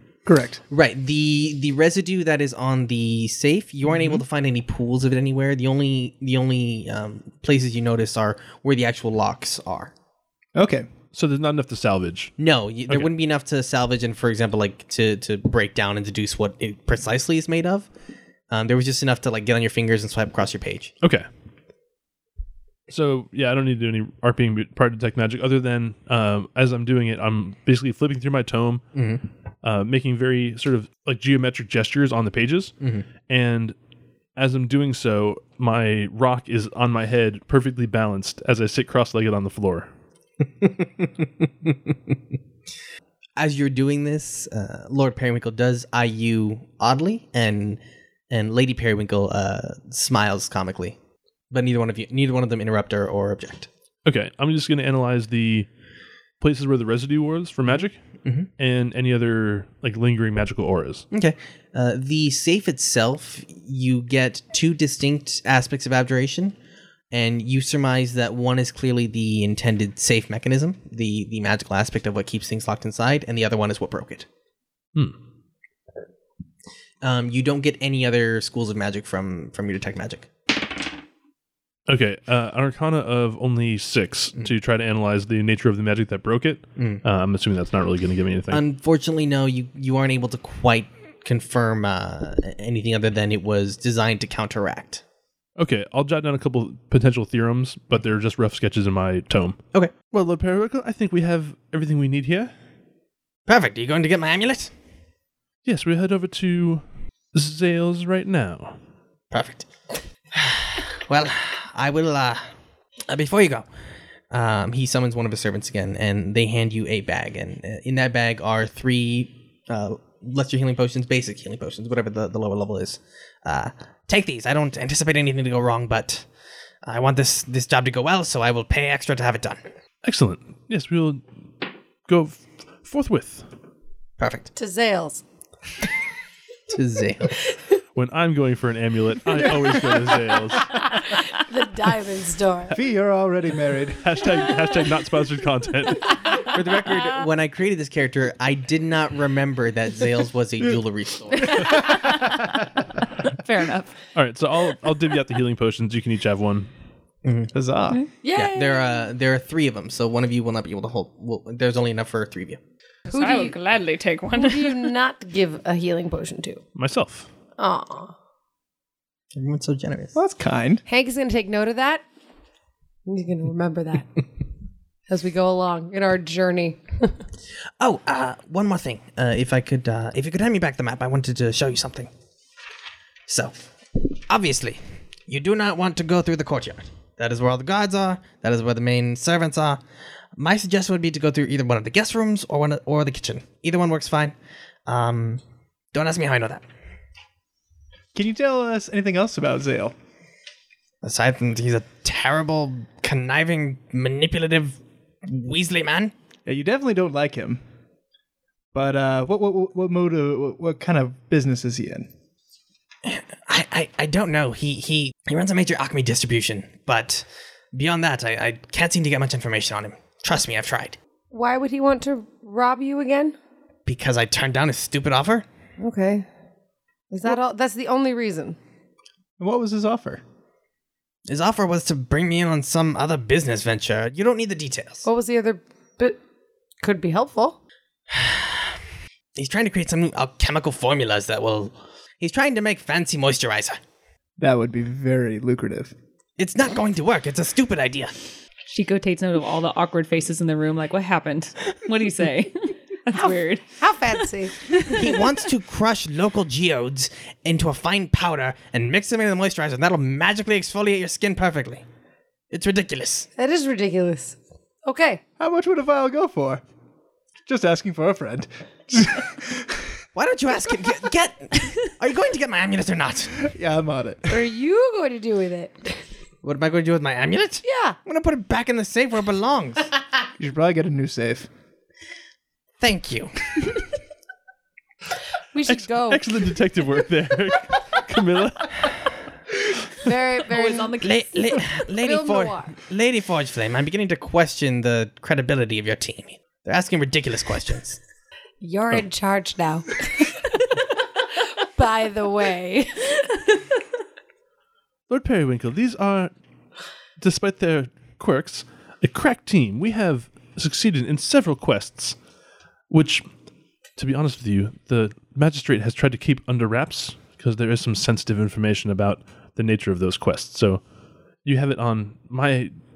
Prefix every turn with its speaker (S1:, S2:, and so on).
S1: Correct.
S2: right the the residue that is on the safe, you aren't able to find any pools of it anywhere. The only the only um, places you notice are where the actual locks are.
S1: Okay.
S3: So there's not enough to salvage.
S2: No, you, there wouldn't be enough to salvage and, for example, like to to break down and deduce what it precisely is made of. Um, there was just enough to like get on your fingers and swipe across your page.
S3: Okay. So yeah, I don't need to do any RPing prior to detect magic, other than um, as I'm doing it, I'm basically flipping through my tome, uh, making very sort of like geometric gestures on the pages, and As I'm doing so, my rock is on my head, perfectly balanced, as I sit cross legged on the floor.
S2: As you're doing this, uh, Lord Periwinkle does eye you oddly, and and Lady Periwinkle uh, smiles comically. But neither one of you, neither one of them interrupt or, or object.
S3: Okay, I'm just going to analyze the places where the residue was for magic
S2: Mhm.
S3: and any other like lingering magical auras.
S2: Okay. Uh, the safe itself, you get two distinct aspects of abjuration, and you surmise that one is clearly the intended safe mechanism, the, the magical aspect of what keeps things locked inside, and the other one is what broke it.
S3: Hmm.
S2: Um, you don't get any other schools of magic from from your detect magic.
S3: Okay, uh, an arcana of only six to try to analyze the nature of the magic that broke it. Uh, I'm assuming that's not really going to give me anything.
S2: Unfortunately, no, you you aren't able to quite confirm uh, anything other than it was designed to counteract.
S3: Okay, I'll jot down a couple potential theorems, but they're just rough sketches in my tome.
S2: Okay,
S3: Well, Lord Periwinkle, I think we have everything we need here.
S2: perfect. Are you going to get my amulet?
S3: Yes, we head over to Zales right now.
S2: Perfect. well, I will. Uh, uh, before you go, um, he summons one of his servants again, and they hand you a bag. And uh, in that bag are three uh, lesser healing potions, basic healing potions, whatever the, the lower level is. Uh, take these. I don't anticipate anything to go wrong, but I want this this job to go well, so I will pay extra to have it done.
S3: Excellent. Yes, we will go f- forthwith.
S2: Perfect.
S4: To Zales.
S2: To Zale.
S3: When I'm going for an amulet, I always go to Zales.
S4: The diamond store.
S1: Fee, you're already married.
S3: hashtag, hashtag not sponsored content.
S2: For the record, when I created this character, I did not remember that Zales was a jewelry store.
S5: Fair enough.
S3: All right, so I'll, I'll divvy out the healing potions. You can each have one.
S1: Huzzah.
S4: Yeah.
S2: Yeah, there are there are three of them, so one of you will not be able to hold. Well, there's only enough for three of you.
S4: Who do, you,
S5: gladly take one.
S4: who do you not give a healing potion to?
S3: Myself.
S4: Aw.
S2: Everyone's so generous.
S1: Well, that's kind.
S4: Hank's going to take note of that. He's going to remember that as we go along in our journey.
S2: Oh, uh, one more thing. Uh, if I could, uh, if you could hand me back the map, I wanted to show you something. So, obviously, you do not want to go through the courtyard. That is where all the guards are. That is where the main servants are. My suggestion would be to go through either one of the guest rooms or one of- or the kitchen. Either one works fine. Um, don't ask me how I know that.
S1: Can you tell us anything else about Zale?
S2: Aside from he's a terrible, conniving, manipulative, Weasley man.
S1: Yeah, you definitely don't like him. But uh, what what what- what mode of, what, what kind of business is he in?
S2: I, I, I don't know. He he he runs a major alchemy distribution, but beyond that, I, I can't seem to get much information on him. Trust me, I've tried.
S4: Why would he want to rob you again?
S2: Because I turned down his stupid offer?
S4: Okay. Is that all? That's the only reason.
S1: And what was his offer?
S2: His offer was to bring me in on some other business venture. You don't need the details.
S4: What was the other bit? Could be helpful.
S2: He's trying to create some new alchemical formulas that will. He's trying to make fancy moisturizer.
S1: That would be very lucrative.
S2: It's not going to work. It's a stupid idea.
S5: Chico takes note of all the awkward faces in the room. Like, what happened? What do you say? That's weird.
S4: How fancy.
S2: He wants to crush local geodes into a fine powder and mix them into the moisturizer, and that'll magically exfoliate your skin perfectly. It's ridiculous.
S4: that is ridiculous. Okay.
S1: How much would a vial go for? Just asking for a friend.
S2: Why don't you ask him? Get, get- are you going to get my amulet or not?
S1: yeah, I'm on it.
S4: What are you going to do with it?
S2: What am I going to do with my amulet?
S4: Yeah.
S2: I'm gonna put it back in the safe where it belongs.
S1: You should probably get a new safe.
S2: Thank you.
S4: We should go.
S3: Excellent detective work there, Camilla.
S4: Very, very.
S5: Always on the
S2: La-
S5: case.
S2: la- Lady,
S4: Film
S2: For-
S4: noir.
S2: Lady Forge Flame, I'm beginning to question the credibility of your team. They're asking ridiculous questions.
S4: You're
S5: Oh.
S4: in charge now. By the way,
S3: Lord Periwinkle, these are, despite their quirks, a crack team. We have succeeded in several quests, which, to be honest with you, the magistrate has tried to keep under wraps because there is some sensitive information about the nature of those quests. So you have it on my